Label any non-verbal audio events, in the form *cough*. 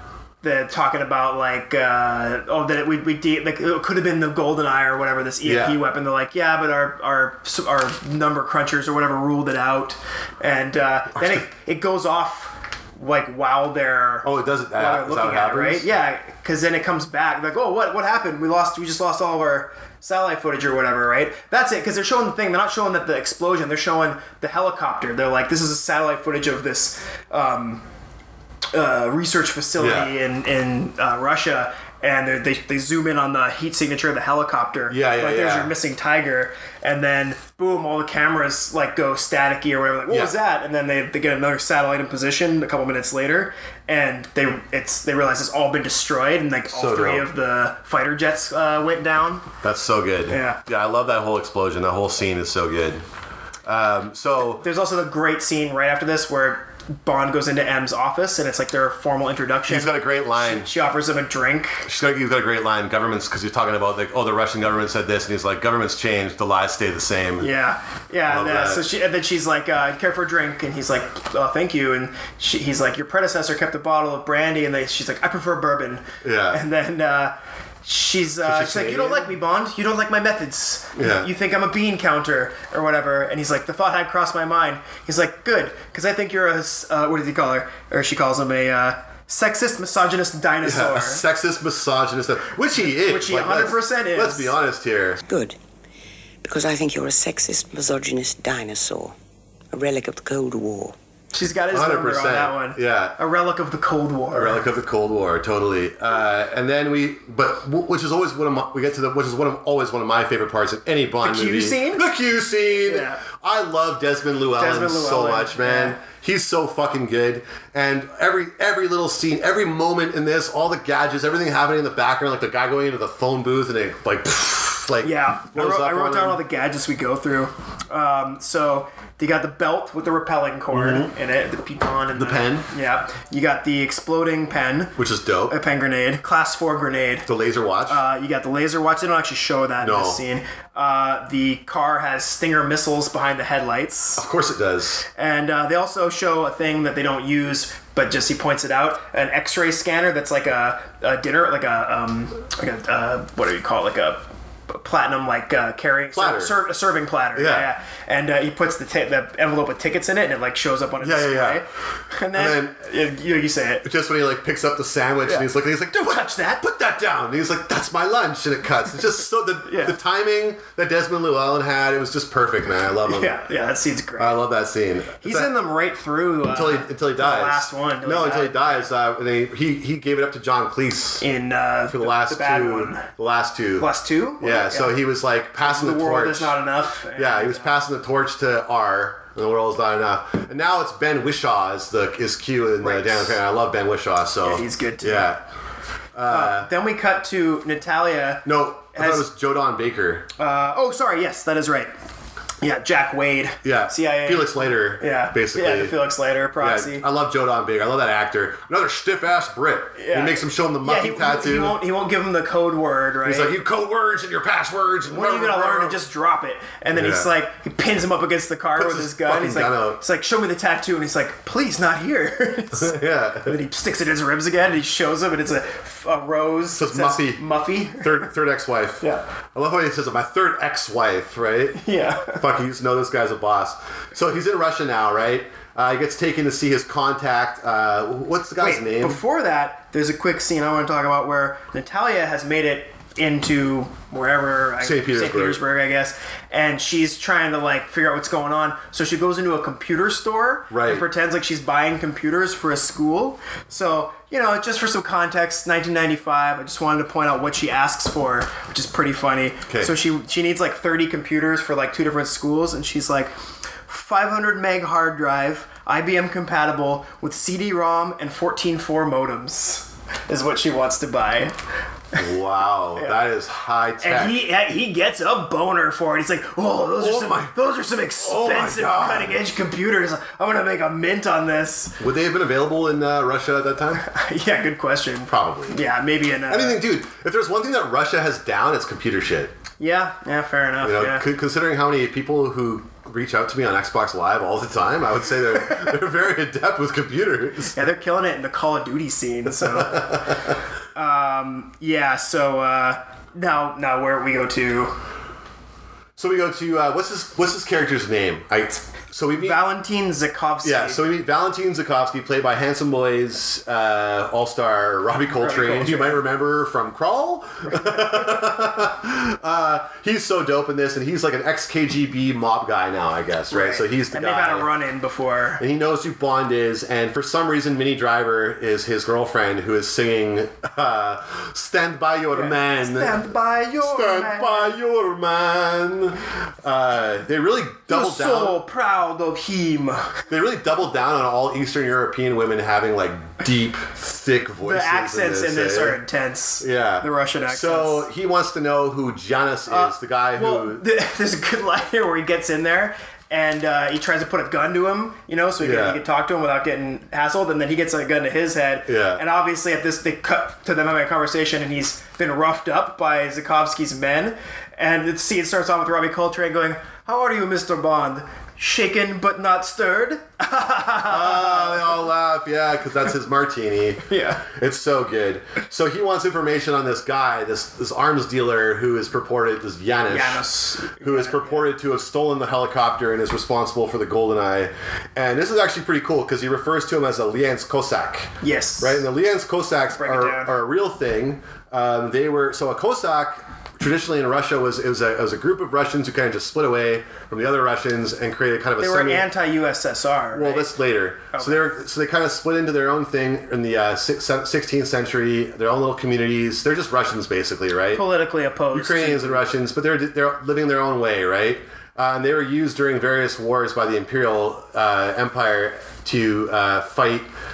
they're talking about like, uh, oh, that we we de- like it could have been the golden eye or whatever this EMP Yeah. weapon. They're like, yeah, but our our our number crunchers or whatever ruled it out, and uh, then it it goes off like while they're oh, it doesn't. while That, they're is that looking what at happens? it, right? Yeah, because then it comes back like, oh, what what happened? We lost, we just lost all of our satellite footage or whatever, right? That's it. Because they're showing the thing. They're not showing that the explosion. They're showing the helicopter. They're like, this is a satellite footage of this um, uh, research facility Yeah. in in uh, Russia. And they're- they, they zoom in on the heat signature of the helicopter. Yeah, yeah, Like there's yeah. your missing tiger, and then boom, all the cameras like go staticky or whatever. Like, what Yeah. was that? that, and then they, they get another satellite in position a couple minutes later, and they it's they realize it's all been destroyed, and like all So three dope. of the fighter jets uh, went down. That's so good. Yeah. Yeah, I love that whole explosion. That whole scene is so good. Um, so There's also the great scene right after this where Bond goes into M's office, and it's like their formal introduction. he's got a great line. she offers him a drink. She's got, he's got a great line. Governments, because you're talking about like, oh, the Russian government said this, and he's like, governments change, the lies stay the same. Yeah, yeah. Love and, uh, that. so she, and then she's like, uh, "Care for a drink?" And he's like, "Oh, thank you." And she, he's like, "Your predecessor kept a bottle of brandy," and they, she's like, "I prefer bourbon." Yeah. And then uh, she's, uh, she's she's like, "You don't Canadian? like me, Bond. You don't like my methods. Yeah. You think I'm a bean counter or whatever." And he's like, "The thought had crossed my mind." He's like, "Good, because I think you're a s- uh, what does he call her? Or she calls him a uh, sexist, misogynist *laughs* A dinosaur." sexist misogynist, which he is. Which he let's- 100% is. Let's be honest here. Good. Because I think you're a sexist, misogynist dinosaur, a relic of the Cold War. she's got his number on 100%, that one. yeah. A relic of the Cold War. A relic of the Cold War, totally. Uh, and then we, but w- which is always one of my, we get to the, which is one of always one of my favorite parts of any Bond The Q movie. scene? The Q scene. Yeah. I love Desmond Llewellyn, Desmond so Llewellyn, much, man. yeah. He's so fucking good. And every every little scene, every moment in this, all the gadgets, everything happening in the background, like the guy going into the phone booth and it like, *laughs* like Yeah, I blows up wrote, I on wrote down him. all the gadgets we go through. Um, so you got the belt with the repelling cord in it, the pecan and the, Mm-hmm. pen. Yeah, you got the exploding pen, which is dope. a pen grenade, class four grenade. The laser watch. Uh, you got the laser watch. They don't actually show that No. in this scene. Uh, the car has Stinger missiles behind the headlights. of course it does. And uh, they also show a thing that they don't use, but just he points it out: an X-ray scanner that's like a, a dinner, like a um, like a uh, what do you call it? like a platinum like uh, carrying Platter. ser- ser- serving platter. Yeah. Yeah. And uh, he puts the, ti the envelope with tickets in it, and it like shows up on a Yeah, yeah, display. yeah. And then, And you, you say *laughs* it. Just when he like picks up the sandwich and he's looking, he's like, "Don't touch that! Put that down!" And he's like, "That's my lunch!" And it cuts. It's just so the *laughs* Yeah. the timing that Desmond Llewellyn had, it was just perfect, man. I love him. Yeah, yeah, that scene's great. I love that scene. He's That- in them right through uh, until he until he dies. The last one. no, until he died. dies. Uh, and they, he he gave it up to John Cleese in uh, for the last bad two. one. The last two. Last two. Yeah, So he was like passing the the, world torch. is not enough. and- yeah, he was passing the torch to R. And the world's not enough. And now it's Ben Wishaw is the is Q in the Right. Dan O'Connor. I love Ben Wishaw. So Yeah, he's good, too. Yeah. Then we cut to Natalia. No, I thought Has- it was Jodan Baker. Uh, oh, sorry. Yes, that is right. Yeah, Jack Wade. yeah. CIA. Felix Leiter. Yeah. Basically. Yeah, Felix Leiter, proxy. Yeah, I love Jodan Baker. I love that actor. Another stiff ass Brit. Yeah. He makes him show him the Yeah, monkey he, tattoo. he won't. He won't give him the code word, right? He's like, you code words and your passwords. And when are you gonna learn to just drop it? And then Yeah. he's like, he pins him up against the car Puts with his his gun. fucking He's like, gun out. he's like, show me the tattoo. And he's like, please, not here. *laughs* *laughs* yeah. and then he sticks it in his ribs again, and he shows him, and it's a, a rose. Says It says Muffy. Muffy. Third, third ex-wife. Yeah. I love how he says it. My third ex-wife, right? yeah. Fuck, you just know this guy's a boss. So he's in Russia now, right? Uh, he gets taken to see his contact. Uh, what's the guy's Wait, name? before that, there's a quick scene I want to talk about where Natalia has made it into wherever I- St. Petersburg. Petersburg, I guess, and she's trying to like figure out what's going on. So she goes into a computer store Right. and pretends like she's buying computers for a school. So you know, just for some context, 1995. I just wanted to point out what she asks for, which is pretty funny. 'Kay. So she she needs like 30 computers for like two different schools, and she's like. 500 meg hard drive, IBM compatible with CD-ROM and 14.4 modems is what she wants to buy. wow, that is high tech. And he and he gets a boner for it. He's like, "Oh, those Oh are some my- Oh those are some my expensive God." cutting edge computers. I'm gonna make a mint on this." Would they have been available in uh, Russia at that time? yeah, good question. Probably. Yeah, maybe in. Uh, I mean, dude, if there's one thing that Russia has down, it's computer shit. Yeah, yeah, fair enough. You know, yeah. c- considering how many people who reach out to me on Xbox Live all the time, I would say *laughs* they're they're very adept with computers. Yeah, they're killing it in the Call of Duty *laughs* scene. So, um, yeah. So uh, now, now where we go to So we go to uh, what's his what's his character's name? I so we meet Valentin Zikovsky. yeah so we meet Valentin Zukovsky, played by Handsome Boys uh, All Star Robbie Coltrane, who you Coltrane. might remember from Crawl. *laughs* uh, he's so dope in this, and he's like an ex KGB mob guy now, I guess. Right, so he's the and guy. they've had a run in before. and he knows who Bond is, and for some reason, Minnie Driver is his girlfriend who is singing uh, "Stand by Your Man." Stand by your Stand man. by your man. Uh, they really I'm doubled so down. proud of him. They really doubled down on all Eastern European women having like deep, thick The voices. accents in this eh? are intense. yeah, The Russian accents. Uh, So he wants to know who Janus is, the guy who. Well, *laughs* th- there's a good line here where he gets in there and uh, he tries to put a gun to him, you know, so he, Yeah. can, he can talk to him without getting hassled, and then he gets a gun to his head. Yeah. And obviously, at this, they cut to them having a conversation, and he's been roughed up by Zakovsky's men. And the scene starts off with Robbie Coltrane going, How are you, Mr. Bond? Shaken but not stirred? *laughs* oh, they all laugh, yeah, because that's his martini. *laughs* Yeah. It's so good. So he wants information on this guy, this this arms dealer who is purported this Yanis, Yanis. who is purported to have stolen the helicopter and is responsible for the golden eye. And this is actually pretty cool because he refers to him as a Lienz Cossack. Yes. Right? And the Lienz Cossacks Break it are, down. are a real thing. Um, they were so a Cossack traditionally in Russia was it was a, it was a group of Russians who kind of just split away from the other Russians and created kind of a They were semi- anti USSR. well, that's later. So they were, so they kind of split into their own thing in the uh, six- 16th century. Their own little communities. They're just Russians, basically, right? politically opposed. Ukrainians and Russians, but they're they're living their own way, right? Uh, and they were used during various wars by the imperial uh, empire to uh, fight